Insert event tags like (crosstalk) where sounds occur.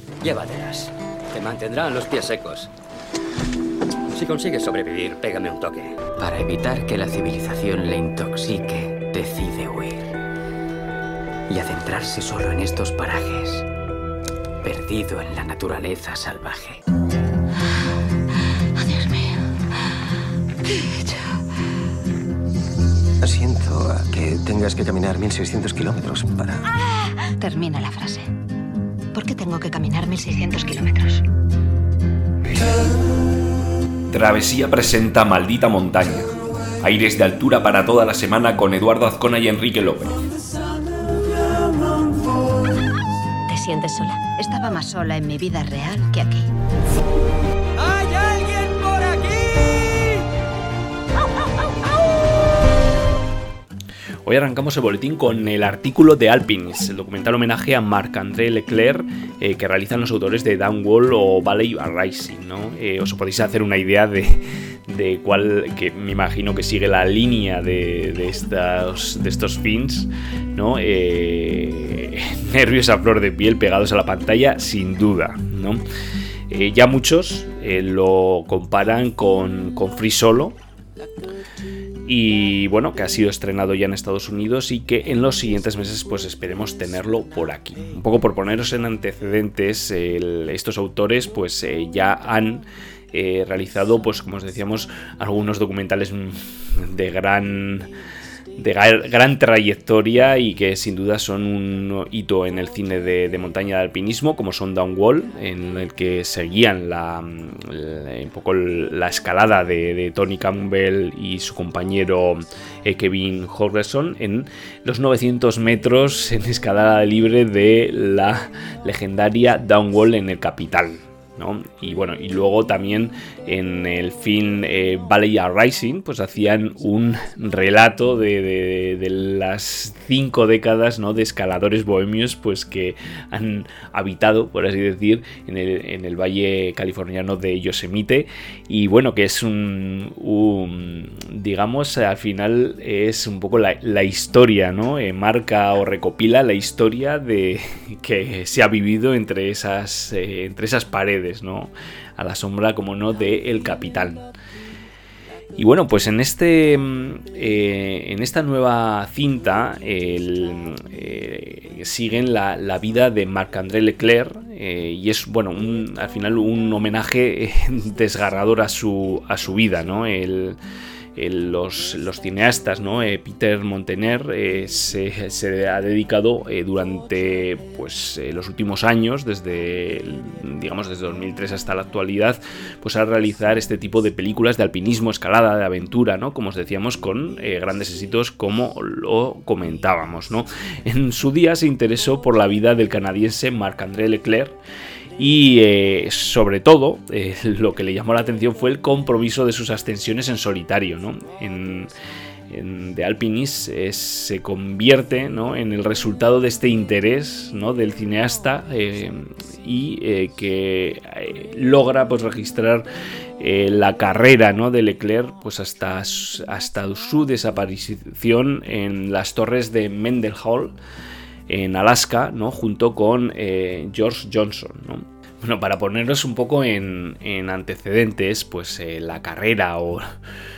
Llévatelas, te mantendrán los pies secos. Si consigues sobrevivir, pégame un toque. Para evitar que la civilización le intoxique, decide huir. Y adentrarse solo en estos parajes, perdido en la naturaleza salvaje. Oh, Dios mío. ¿Qué he hecho? Siento a que tengas que caminar 1600 kilómetros para... Termina la frase. ¿Por qué tengo que caminar 1600 kilómetros? Travesía presenta Maldita Montaña, aires de altura para toda la semana con Eduardo Azcona y Enrique López. ¿Te sientes sola? Estaba más sola en mi vida real que aquí. Hoy arrancamos el boletín con el artículo de Alpines, el documental homenaje a Marc-André Leclerc eh, que realizan los autores de Downwall o Valley Rising. ¿no? Eh, os podéis hacer una idea de, de cuál, que me imagino que sigue la línea de, de estos, de estos fins, ¿no? Eh, (laughs) nervios a flor de piel pegados a la pantalla, sin duda, ¿no? Ya muchos lo comparan con, con Free Solo, y bueno, que ha sido estrenado ya en Estados Unidos y que en los siguientes meses pues esperemos tenerlo por aquí. Un poco por poneros en antecedentes, estos autores pues eh, ya han eh, realizado pues como os decíamos algunos documentales de gran de gran trayectoria y que sin duda son un hito en el cine de, montaña de alpinismo, como son Downwall, en el que seguían la, la- un poco la escalada de, de Tony Campbell y su compañero eh, Kevin Horgerson en los 900 metros en escalada libre de la legendaria Downwall en el Capital. ¿no? Y bueno, y luego también en el film eh, Valley Rising, pues hacían un relato de, las cinco décadas de escaladores bohemios, pues que han habitado, por así decir, en el, valle californiano de Yosemite. Y bueno, que es un, digamos, al final es un poco la, la historia, ¿no? Eh, marca o recopila la historia de (laughs) que se ha vivido entre esas, eh, entre esas paredes, ¿no? A la sombra, como no, de El Capitán. Y bueno, pues en este mm, eh, en esta nueva cinta eh, siguen la, la vida de Marc-André Leclerc eh, y es bueno al final un homenaje (laughs) desgarrador a su, a su vida, ¿no? El- los, los cineastas, ¿no? Eh, Peter Montaner eh, se, ha dedicado eh, durante pues, eh, los últimos años, desde digamos desde 2003 hasta la actualidad, pues a realizar este tipo de películas de alpinismo, escalada, de aventura, ¿no? Como os decíamos, con eh, grandes éxitos como lo comentábamos, ¿no? En su día se interesó por la vida del canadiense Marc-André Leclerc y eh, sobre todo, eh, (laughs) lo que le llamó la atención fue el compromiso de sus ascensiones en solitario. ¿no? En, en The Alpinist eh, se convierte ¿no? en el resultado de este interés ¿no? del cineasta y que logra pues, registrar la carrera ¿no? de Leclerc pues, hasta, hasta su desaparición en las torres de Mendel Hall en Alaska, ¿no? Junto con eh, George Johnson, ¿no? Bueno, para ponernos un poco en, en antecedentes, pues eh, la carrera o